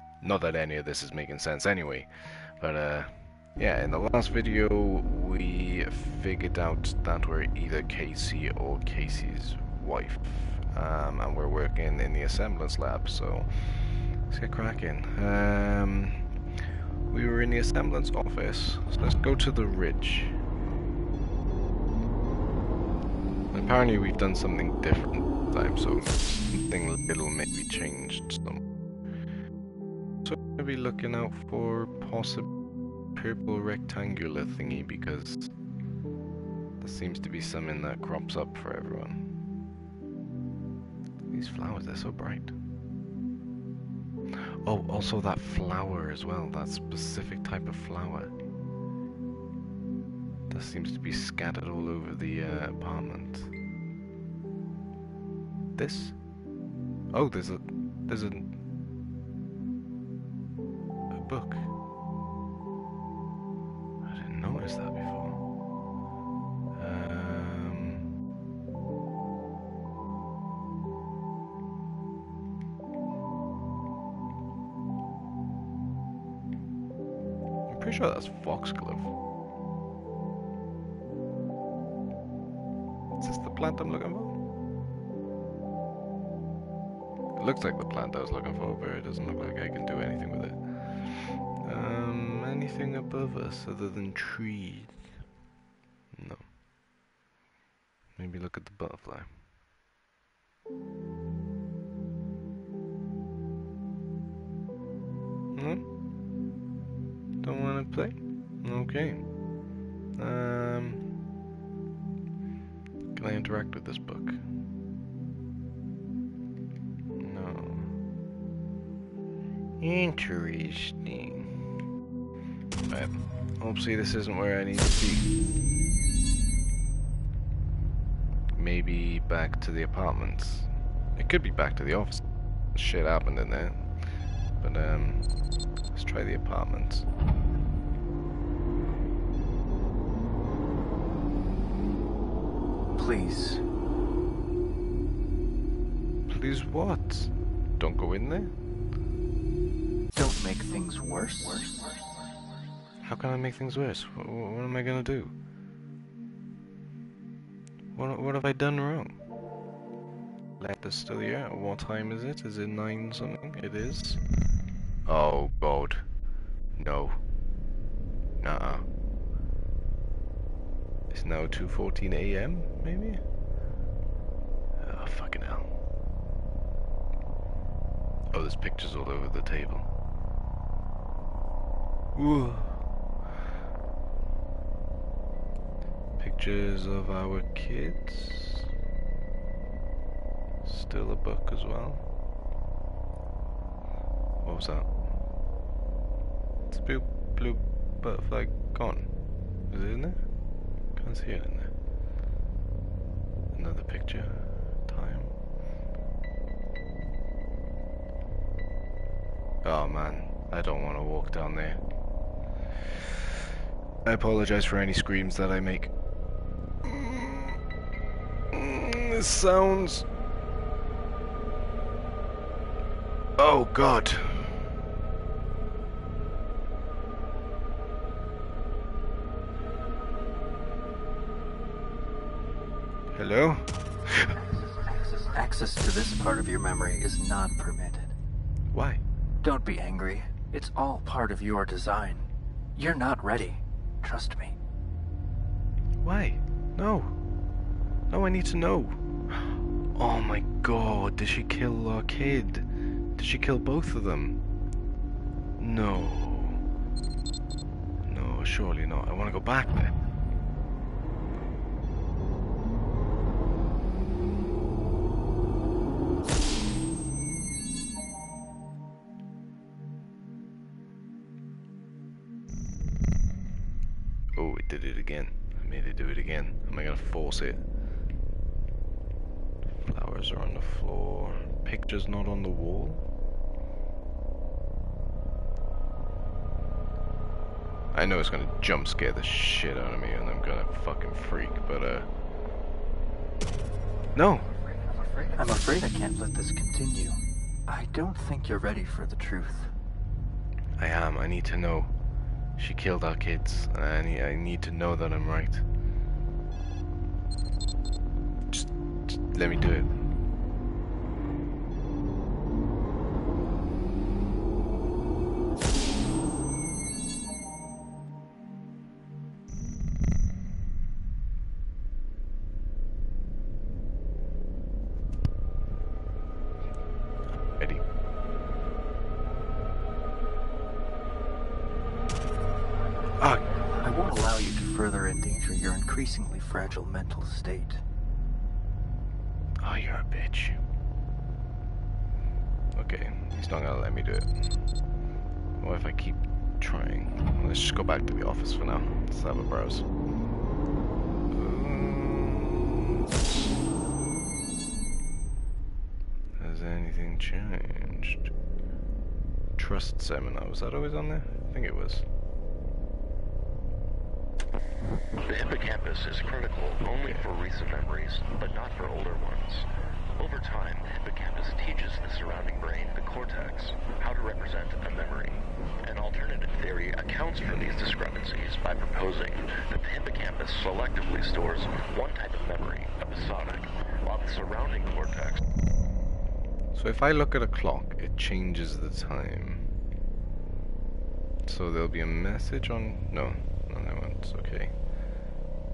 Not that any of this is making sense anyway. But uh, yeah, in the last video, we figured out that we're either Casey or Casey's wife, um, and we're working in the Asemblance lab. So. Let's get cracking. Um, we were in the Asemblance office, so let's go to the ridge. Apparently we've done something different time, so something little maybe changed some. So I'm gonna be looking out for possible purple rectangular thingy because there seems to be something that crops up for everyone. These flowers, they're so bright. Oh, also that flower as well, that specific type of flower. That seems to be scattered all over the uh, apartment. This? Oh, there's a there's a a book. Sure that's foxglove. Is this the plant I'm looking for? It looks like the plant I was looking for, but it doesn't look like I can do anything with it. Um, anything above us other than trees? No. Maybe look at the butterfly. No? Don't want to play? Okay. Um, can I interact with this book? No. Interesting. Right. Hopefully this isn't where I need to be. Maybe back to the apartments. It could be back to the office. Shit happened in there. But um let's try the apartments. Please. Please what? Don't go in there? Don't make things worse. worse. How can I make things worse? What, what am I gonna do? What, what have I done wrong? Let us still here. What time is it? Is it nine something? It is. Oh god. No. Nuh-uh. It's now 2.14 a.m. maybe? Oh fucking hell. Oh, there's pictures all over the table. Ooh. Pictures of our kids. Still a book as well. What was that? It's a blue, blue butterfly gone. Is it in there? Can't see it in there. Another picture. Time. Oh man, I don't want to walk down there. I apologize for any screams that I make. Mm, This sounds. Oh god. Hello? Access, access to this part of your memory is not permitted. Why? Don't be angry. It's all part of your design. You're not ready. Trust me. Why? No. No, I need to know. Oh my god, did she kill our kid? Did she kill both of them? No. No, surely not. I want to go back then. again. I made it do it again. Am I gonna force it? Flowers are on the floor. Picture's not on the wall? I know it's gonna jump scare the shit out of me and I'm gonna fucking freak, but uh... No! I'm afraid, I'm afraid I can't let this continue. I don't think you're ready for the truth. I am. I need to know. She killed our kids, and I need, I need to know that I'm right. Just, just let me do it. Increasingly fragile mental state. oh, you're a bitch. Okay, he's not gonna let me do it. What if I keep trying? Let's just go back to the office for now. Let's have a browse. Um, Has anything changed? Trust seminar, was that always on there? I think it was. The hippocampus is critical only for recent memories, but not for older ones. Over time, the hippocampus teaches the surrounding brain, the cortex, how to represent a memory. An alternative theory accounts for these discrepancies by proposing that the hippocampus selectively stores one type of memory, episodic, while the surrounding cortex So if I look at a clock, it changes the time. So there'll be a message on... No, no, that one's okay.